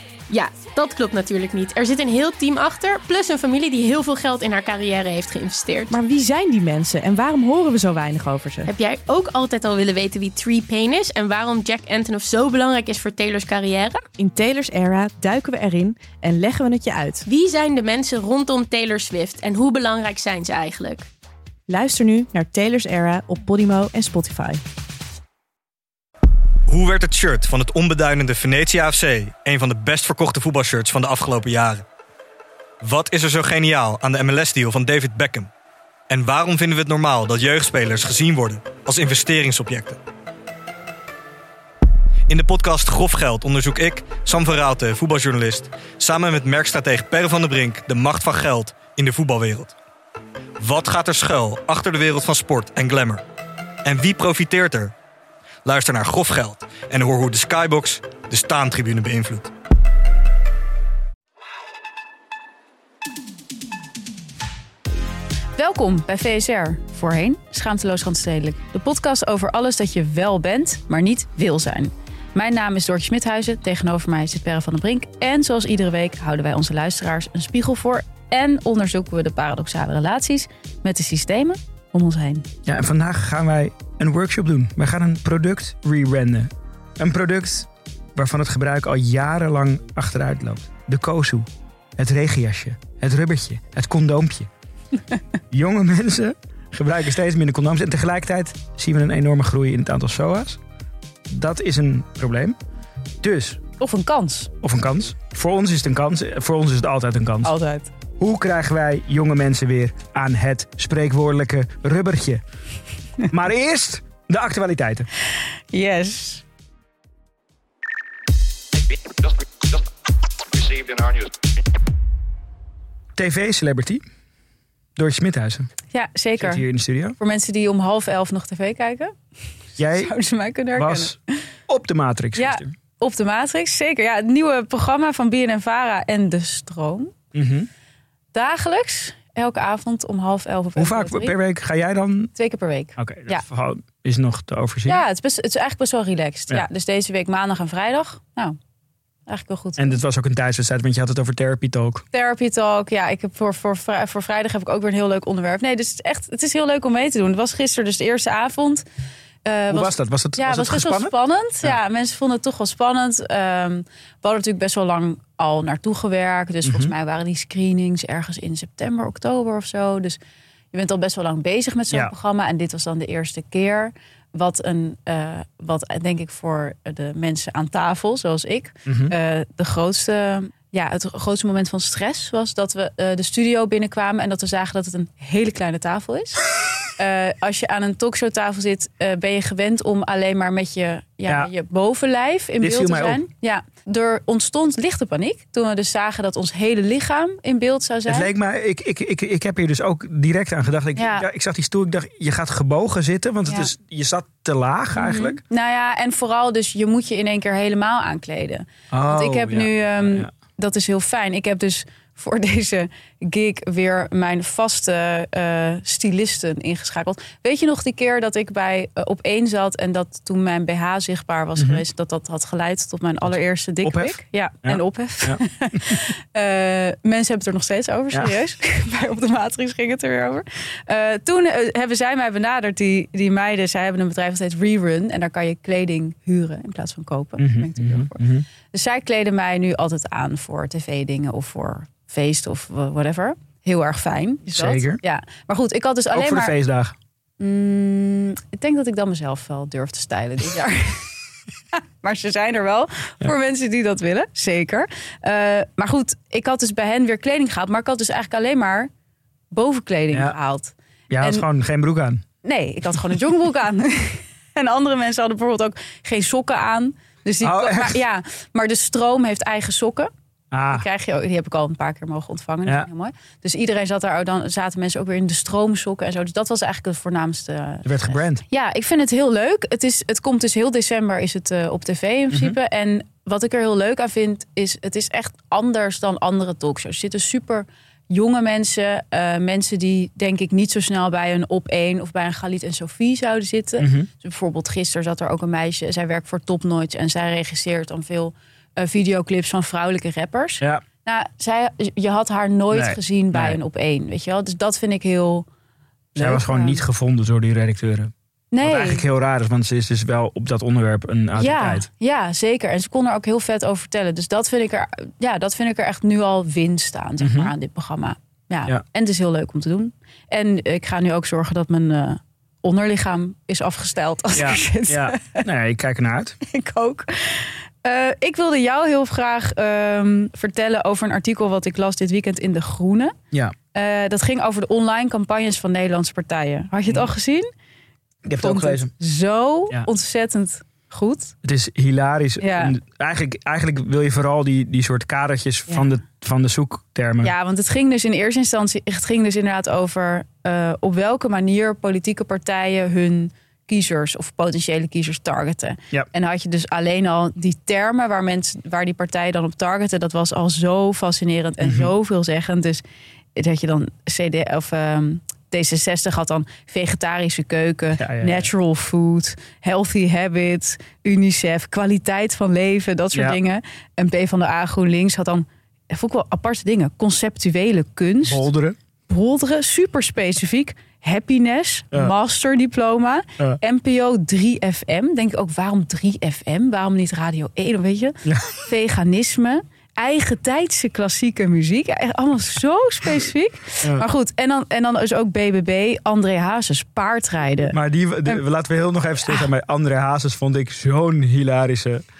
Ja, dat klopt natuurlijk niet. Er zit een heel team achter, plus een familie die heel veel geld in haar carrière heeft geïnvesteerd. Maar wie zijn die mensen en waarom horen we zo weinig over ze? Heb jij ook altijd al willen weten wie Tree Payne is en waarom Jack Antonoff zo belangrijk is voor Taylor's carrière? In Taylor's era duiken we erin en leggen we het je uit. Wie zijn de mensen rondom Taylor Swift en hoe belangrijk zijn ze eigenlijk? Luister nu naar Taylor's era op Podimo en Spotify. Hoe werd het shirt van het onbeduidende Venetia AFC een van de best verkochte voetbalshirts van de afgelopen jaren? Wat is er zo geniaal aan de MLS-deal van David Beckham? En waarom vinden we het normaal dat jeugdspelers gezien worden als investeringsobjecten? In de podcast Grof Geld onderzoek ik, Sam van Raalte, voetbaljournalist, samen met merkstratege Per van der Brink de macht van geld in de voetbalwereld. Wat gaat er schuil achter de wereld van sport en glamour? En wie profiteert er? Luister naar Grof Geld en hoor hoe de Skybox de staantribune beïnvloedt. Welkom bij VSR, voorheen Schaamteloos Randstedelijk. De podcast over alles dat je wel bent, maar niet wil zijn. Mijn naam is Doortje Smithuizen, tegenover mij zit Perre van den Brink. En zoals iedere week houden wij onze luisteraars een spiegel voor... en onderzoeken we de paradoxale relaties met de systemen om ons heen. Ja, en vandaag gaan wij een workshop doen. Wij gaan een product re-renden. Een product waarvan het gebruik al jarenlang achteruit loopt. De Kozu, het regenjasje, het rubbertje, het condoompje. Jonge mensen gebruiken steeds minder condooms en tegelijkertijd zien we een enorme groei in het aantal SOA's. Dat is een probleem. Dus, Of een kans. of een kans. Voor ons is het een kans. Voor ons is het altijd een kans. Altijd. Hoe krijgen wij jonge mensen weer aan het spreekwoordelijke rubbertje? maar eerst de actualiteiten. Yes. TV-celebrity. Doortje Smithuizen Ja, zit hier zeker. in de studio. Voor mensen die om half elf nog tv kijken, Jij zouden ze mij kunnen herkennen. was op de Matrix Ja. gisteren. Op de Matrix, zeker. Ja, het nieuwe programma van BNN Vara en De Stroom. Mhm. Dagelijks, elke avond om half elf op Hoe vaak 3. per week ga jij dan? Twee keer per week. Oké, dat Ja. verhaal is nog te overzien. Ja, het is, best, het is eigenlijk best wel relaxed. Ja. Ja. dus deze week maandag en vrijdag. Nou, eigenlijk wel goed. En dit was ook een thuiswedstrijd, want je had het over Therapy Talk. Therapy talk. Ja, ik heb voor, voor, voor vrijdag heb ik ook weer een heel leuk onderwerp. Nee, dus het is echt, het is heel leuk om mee te doen. Het was gisteren dus de eerste avond. Eh, Hoe was dat? Was het, Ja, was het was best wel spannend. Ja. mensen vonden het toch wel spannend. Ehm, we hadden natuurlijk best wel lang al naartoe gewerkt. Dus volgens Mhm. mij waren die screenings ergens in september, oktober of zo. Dus je bent al best wel lang bezig met zo'n Ja. programma. En dit was dan de eerste keer. Wat, een, eh, wat denk ik voor de mensen aan tafel, zoals ik, Mhm. eh, de grootste, ja, het grootste moment van stress was dat we de studio binnenkwamen en dat we zagen dat het een hele kleine tafel is. Eh, als je aan een talkshowtafel zit, eh, ben je gewend om alleen maar met je, ja, Ja. je bovenlijf in Dit beeld te zijn. Ja, er ontstond lichte paniek toen we dus zagen dat ons hele lichaam in beeld zou zijn. Het leek mij, ik, ik, ik, ik heb hier dus ook direct aan gedacht. Ik, Ja. ja. ik zag die stoel, ik dacht, je gaat gebogen zitten, want het is, je zat te laag eigenlijk. Nou ja, en vooral dus je moet je in één keer helemaal aankleden. Want ik Oh, heb nu, ehm, dat is heel fijn. Ik heb dus voor deze gig weer mijn vaste eh stylisten ingeschakeld. Weet je nog die keer dat ik bij eh, op één zat en dat toen mijn BH zichtbaar was geweest, dat dat had geleid tot mijn allereerste Mhm. Dikpik? Ja, Ja. en ophef. Ja. Eh, mensen hebben het er nog steeds over, Ja. serieus. bij op de Matrix ging het er weer over. Toen hebben zij mij benaderd, die, die meiden. Zij hebben een bedrijf dat heet Rerun. En daar kan je kleding huren in plaats van kopen. Ben ik voor. Mhm. Dus zij kleden mij nu altijd aan voor tv-dingen of voor feest of whatever. Heel erg fijn. Is dat. Zeker. Ja. Maar goed, ik had dus alleen Ook voor maar. de feestdagen. Mm, ik denk dat ik dan mezelf wel durf te stylen dit jaar. maar ze zijn er wel voor mensen die dat willen, zeker. Eh, maar goed, ik had dus bij hen weer kleding gehaald. Maar ik had dus eigenlijk alleen maar bovenkleding Ja. gehaald. Je had En- gewoon geen broek aan. Nee, ik had gewoon een jongbroek aan. en andere mensen hadden bijvoorbeeld ook geen sokken aan. Dus die, Oh, echt? maar, ja, maar de stroom heeft eigen sokken. Ah, Die, krijg je ook, die heb ik al een paar keer mogen ontvangen. Ja. heel mooi. Dus iedereen zat daar, dan zaten mensen ook weer in de stroomsokken en zo. Dus dat was eigenlijk het voornaamste. er werd gebrand. Ja, ik vind het heel leuk. Het, is, het komt dus heel december is het eh, op tv in principe. Mhm. En wat ik er heel leuk aan vind, is het is echt anders dan andere talkshows. Er zitten super jonge mensen, eh, mensen die denk ik niet zo snel bij een op één of bij een Galit en Sophie zouden zitten. Mhm. Dus bijvoorbeeld gisteren zat er ook een meisje, zij werkt voor Top Notch en zij regisseert dan veel eh, videoclips van vrouwelijke rappers. Ja, Nou, zij, je had haar nooit Nee, gezien bij nee. een op één, weet je wel? Dus dat vind ik heel. zij leuk was gewoon aan. niet gevonden door die redacteuren. Nee. Wat eigenlijk heel raar is, want ze is dus wel op dat onderwerp een ja, autoriteit. ja, zeker. En ze kon er ook heel vet over vertellen. Dus dat vind ik er, ja, dat vind ik er echt nu al winst aan, zeg Mhm. maar, aan dit programma. Ja. Ja. En het is heel leuk om te doen. En ik ga nu ook zorgen dat mijn eh, onderlichaam is afgesteld als Ja, zit. ja. Ja, ik kijk ernaar uit. ik ook. Eh, ik wilde jou heel graag ehm, vertellen over een artikel wat ik las dit weekend in De Groene. Ja. Eh, dat ging over de online campagnes van Nederlandse partijen. Had je het al gezien? Ik heb het ook gelezen. zo Ja. ontzettend goed. Het is hilarisch. Ja. En Eigenlijk, eigenlijk wil je vooral die, die soort kadertjes Ja. van, de, van de zoektermen. Ja, want het ging dus in eerste instantie, het ging dus inderdaad over eh, op welke manier politieke partijen hun kiezers of potentiële kiezers targeten. Ja. En had je dus alleen al die termen waar mensen, waar die partijen dan op targeten, dat was al zo fascinerend en Mhm. zo veelzeggend. Dus dat je dan CD of ehm, D66 had dan vegetarische keuken, Ja, ja, ja. natural food, healthy habits, UNICEF, kwaliteit van leven, dat soort dingen. En P van de A GroenLinks had dan vond ik wel aparte dingen. Conceptuele kunst. Bolderen. Bolderen, super specifiek. Happiness, Ja. masterdiploma. Ja. NPO 3FM. Denk ik ook, waarom 3FM? Waarom niet Radio 1? Weet je? Ja. Veganisme. Eigen tijdse klassieke muziek. Echt allemaal zo specifiek. Ja. Maar goed, en dan, en dan is ook BBB. André Hazes, paardrijden. Maar die, laten we heel nog even stilstaan bij André Hazes. Vond ik zo'n hilarische.